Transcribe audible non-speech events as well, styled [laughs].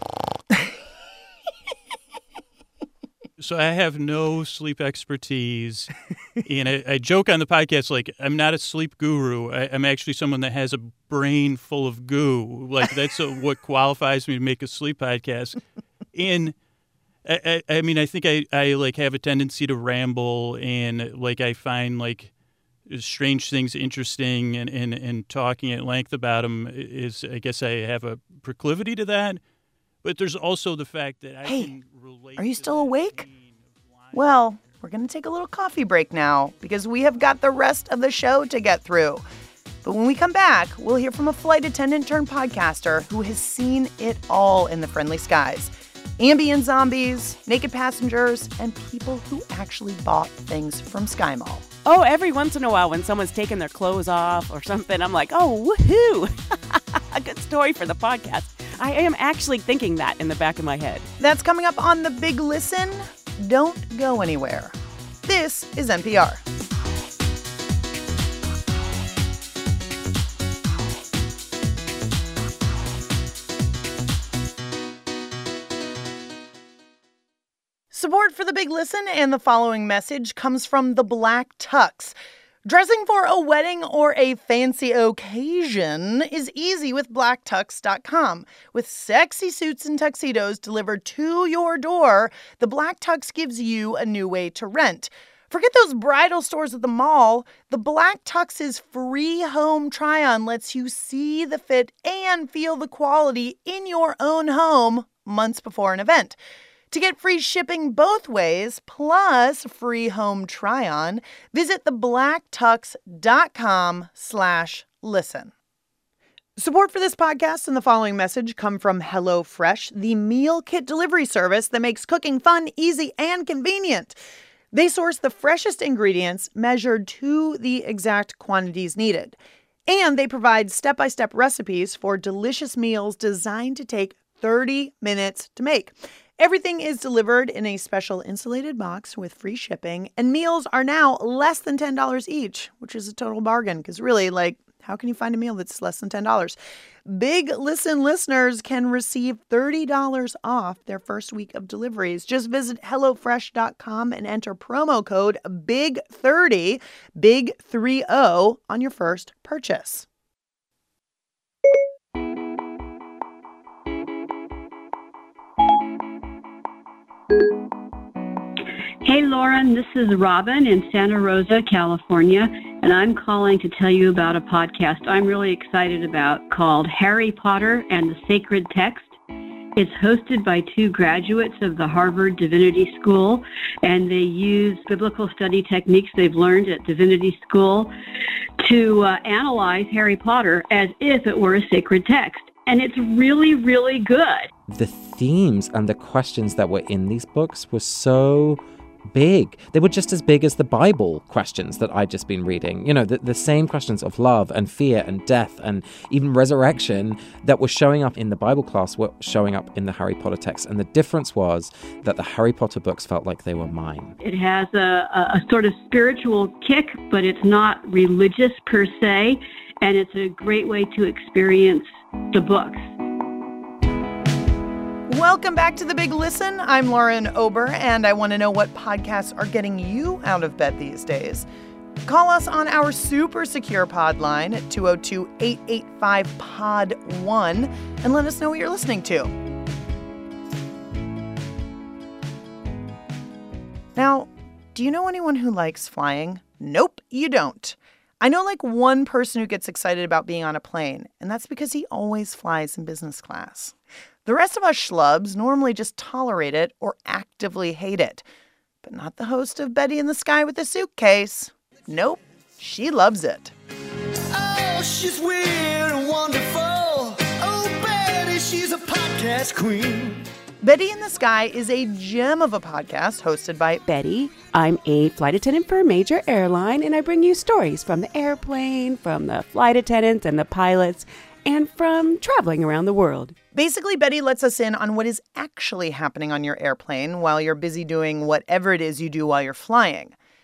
So I have no sleep expertise, and I, I, joke on the podcast like I'm not a sleep guru. I, am actually someone that has a brain full of goo. Like that's a, what [laughs] qualifies me to make a sleep podcast. And I, I, I mean, I think I, I like have a tendency to ramble, and like I find like strange things interesting, and, and and talking at length about them is I guess I have a proclivity to that. But there's also the fact that I hey. Are you still awake? Well, we're going to take a little coffee break now because we have got the rest of the show to get through. But when we come back, we'll hear from a flight attendant turned podcaster who has seen it all in the friendly skies Ambien zombies, naked passengers, and people who actually bought things from SkyMall. Oh, every once in a while when someone's taking their clothes off or something, I'm like, oh, woohoo! [laughs] a good story for the podcast. I am actually thinking that in the back of my head. That's coming up on The Big Listen. Don't go anywhere. This is NPR. Support for the Big Listen and the following message comes from the Black Tux. Dressing for a wedding or a fancy occasion is easy with blacktux.com. With sexy suits and tuxedos delivered to your door, the Black Tux gives you a new way to rent. Forget those bridal stores at the mall. The Black Tux's free home try on lets you see the fit and feel the quality in your own home months before an event. To get free shipping both ways, plus free home try-on, visit theblacktux.com slash listen. Support for this podcast and the following message come from HelloFresh, the meal kit delivery service that makes cooking fun, easy, and convenient. They source the freshest ingredients measured to the exact quantities needed. And they provide step by step recipes for delicious meals designed to take 30 minutes to make. Everything is delivered in a special insulated box with free shipping, and meals are now less than $10 each, which is a total bargain because really, like, how can you find a meal that's less than $10? Big Listen listeners can receive $30 off their first week of deliveries. Just visit HelloFresh.com and enter promo code BIG30, BIG30 on your first purchase. Hey, Lauren, this is Robin in Santa Rosa, California, and I'm calling to tell you about a podcast I'm really excited about called Harry Potter and the Sacred Text. It's hosted by two graduates of the Harvard Divinity School, and they use biblical study techniques they've learned at Divinity School to uh, analyze Harry Potter as if it were a sacred text. And it's really, really good. The themes and the questions that were in these books were so big. They were just as big as the Bible questions that I'd just been reading. You know, the, the same questions of love and fear and death and even resurrection that were showing up in the Bible class were showing up in the Harry Potter text. And the difference was that the Harry Potter books felt like they were mine. It has a, a sort of spiritual kick, but it's not religious per se. And it's a great way to experience the books. Welcome back to The Big Listen. I'm Lauren Ober, and I want to know what podcasts are getting you out of bed these days. Call us on our super secure pod line at 202 885 Pod 1 and let us know what you're listening to. Now, do you know anyone who likes flying? Nope, you don't. I know like one person who gets excited about being on a plane, and that's because he always flies in business class. The rest of us schlubs normally just tolerate it or actively hate it. But not the host of Betty in the Sky with a Suitcase. Nope, she loves it. Oh, she's weird and wonderful. Oh, Betty, she's a podcast queen. Betty in the Sky is a gem of a podcast hosted by Betty. I'm a flight attendant for a major airline, and I bring you stories from the airplane, from the flight attendants and the pilots, and from traveling around the world. Basically, Betty lets us in on what is actually happening on your airplane while you're busy doing whatever it is you do while you're flying.